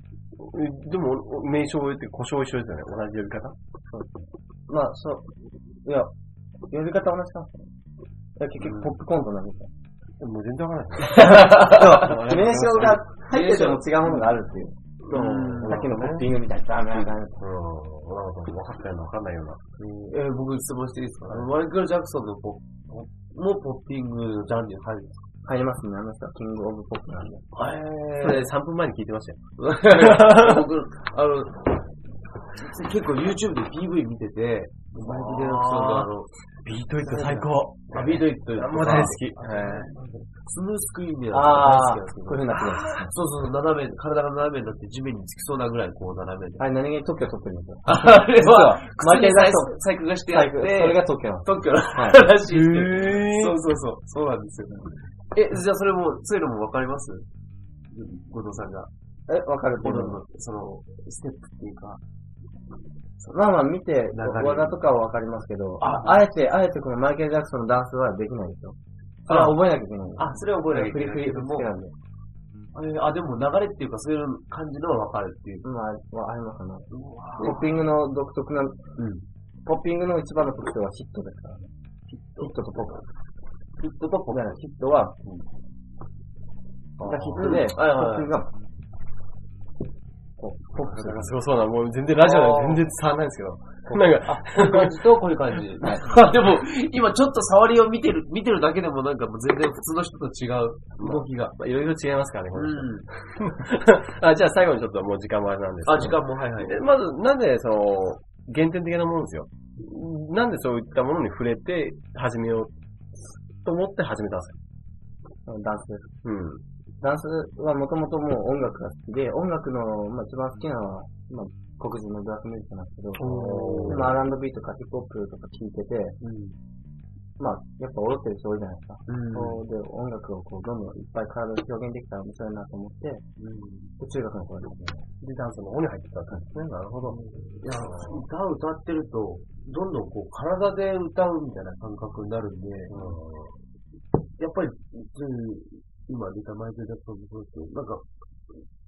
えでも、名称を言って故障一緒ですよね。同じ呼び方。まあ、そう。いや、呼び方同じなんですよね。いや、結局ポップコントなんですよ。もう全然わからない。名称が入ってても違うものがあるっていう。うんさっきのポッピングみたいな。ダメダメダメ。うん、なんか分かったような分かんないような。えー僕質問していいですかマイケル・ジャクソンのポップもポッピングのジャンルに入るん です入りますね、あの人はキングオブポップなんで。かそれ3分前に聞いてましたよ。僕、あの、結構 YouTube で PV 見てて、マイケル・ジャクソンのあの、ビートイット最高。アビードイットとかもう大好き。スムースクイーンであ大好きなあんーですけ、どこういう風になってくるんです。そうそうそう、斜め、体が斜めになって地面につきそうなぐらいこう斜めに。あれ何気に特許取ってるんですよ。あれは、ママイイケケル・ルジャジャクソン細工がしてあっ最て後、そ、れが特許なんです。特許の話ですけどそうそうそう、そうなんですよ。え、じゃあそれも、そういうのもわかります後藤さんが。え、わかるポポルルノの、ノその、ステップっていうか。まあまあ見て、れ技とかはわかりますけど、ああえて、あえてこのマイケル・ジャクソンのダンスはできないですよ。それは覚えなきゃいけないんです。あ、それは覚えなきゃいフけリなフいリけど好もき、なんで。ああ、でも流れっていうか、そういう感じのはわかるっていう。まあ、わありますね。ポッピングの独特な、んポッピングの一番の特徴はヒットですからね。ヒットとポップ。ヒットとポップ。ヒットは、がヒットで、ポはいはいはいッピングが、こう、ポップすなんるかすごそうな、もう全然ラジオで全然伝わらないんですけど。なんか、こういう感じと、こういう感じ。 でも、今ちょっと触りを見てる、見てるだけでもなんかもう全然普通の人と違う動きが。まあいろいろ違いますからね、こうの ん。人あ、じゃあ最後にちょっともう時間もあれなんですけどあ、時間もはいはい。えまず、なぜその、原点的なものですよ。なんでそういったものに触れて始めようと思って始めたんですかダンスです。うん。ダンスはもともともう音楽が好きで、音楽の、まあ、一番好きなのは、まあ、黒人のブラックミュージックなんですけど、おーでも R&B とかヒップホップとか聴いてて、まあ、やっぱ踊ってる人多いじゃないですか。そうで、音楽をこう、どんどんいっぱい体で表現できたら面白いなと思って、で中学の頃ですね。で、ダンスの方に入ってたんですね。なるほど。いや、歌を歌ってると、どんどんこう体で歌うみたいな感覚になるんで、やっぱり、そういう今出たマイケル・ジャクソンもそうですけど、なんか、